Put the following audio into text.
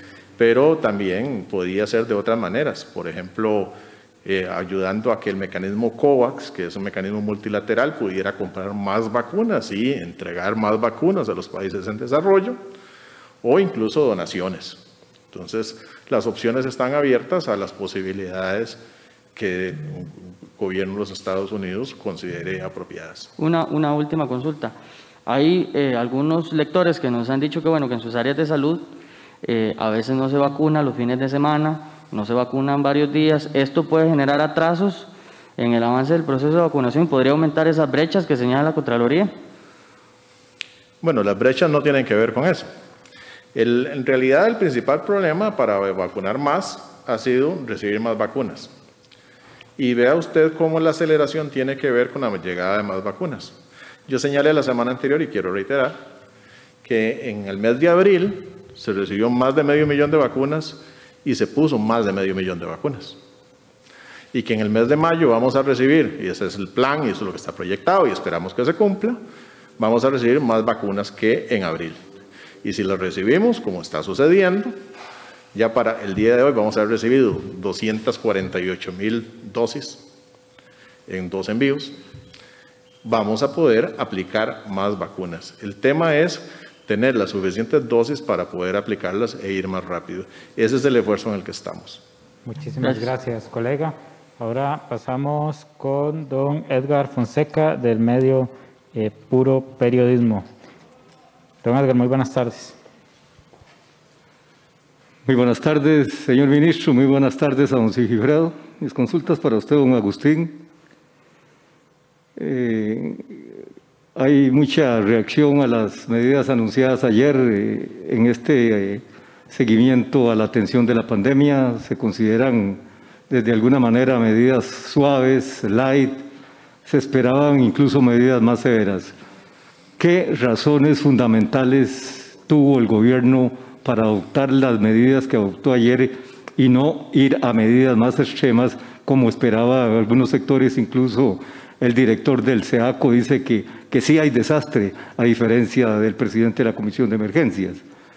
pero también podía ser de otras maneras. Por ejemplo, eh, ayudando a que el mecanismo COVAX, que es un mecanismo multilateral, pudiera comprar más vacunas y entregar más vacunas a los países en desarrollo, o incluso donaciones. Entonces, las opciones están abiertas a las posibilidades que el gobierno de los Estados Unidos considere apropiadas. Una, una última consulta. Hay eh, algunos lectores que nos han dicho que, bueno, que en sus áreas de salud eh, a veces no se vacuna los fines de semana, no se vacunan varios días. Esto puede generar atrasos en el avance del proceso de vacunación. ¿Podría aumentar esas brechas que señala la Contraloría? Bueno, las brechas no tienen que ver con eso. En realidad, el principal problema para vacunar más ha sido recibir más vacunas. Y vea usted cómo la aceleración tiene que ver con la llegada de más vacunas. Yo señalé la semana anterior y quiero reiterar que en el mes de abril se recibió más de medio millón de vacunas y se puso más de medio millón de vacunas. Y que en el mes de mayo vamos a recibir, y ese es el plan y eso es lo que está proyectado y esperamos que se cumpla, vamos a recibir más vacunas que en abril. Y si las recibimos, como está sucediendo, ya para el día de hoy vamos a haber recibido 248 mil dosis en dos envíos. Vamos a poder aplicar más vacunas. El tema es tener las suficientes dosis para poder aplicarlas e ir más rápido. Ese es el esfuerzo en el que estamos. Muchísimas gracias, colega. Ahora pasamos con don Edgar Fonseca del medio eh, Puro Periodismo. Don Edgar, muy buenas tardes. Muy buenas tardes, señor ministro. Muy buenas tardes a don Sigifredo. Mis consultas para usted, don Agustín. Eh, hay mucha reacción a las medidas anunciadas ayer eh, en este eh, seguimiento a la atención de la pandemia. Se consideran desde alguna manera medidas suaves, light. Se esperaban incluso medidas más severas. ¿Qué razones fundamentales tuvo el gobierno? para adoptar las medidas que adoptó ayer y no ir a medidas más extremas como esperaba algunos sectores, incluso el director del SEACO dice que, que sí hay desastre, a diferencia del presidente de la Comisión de Emergencias.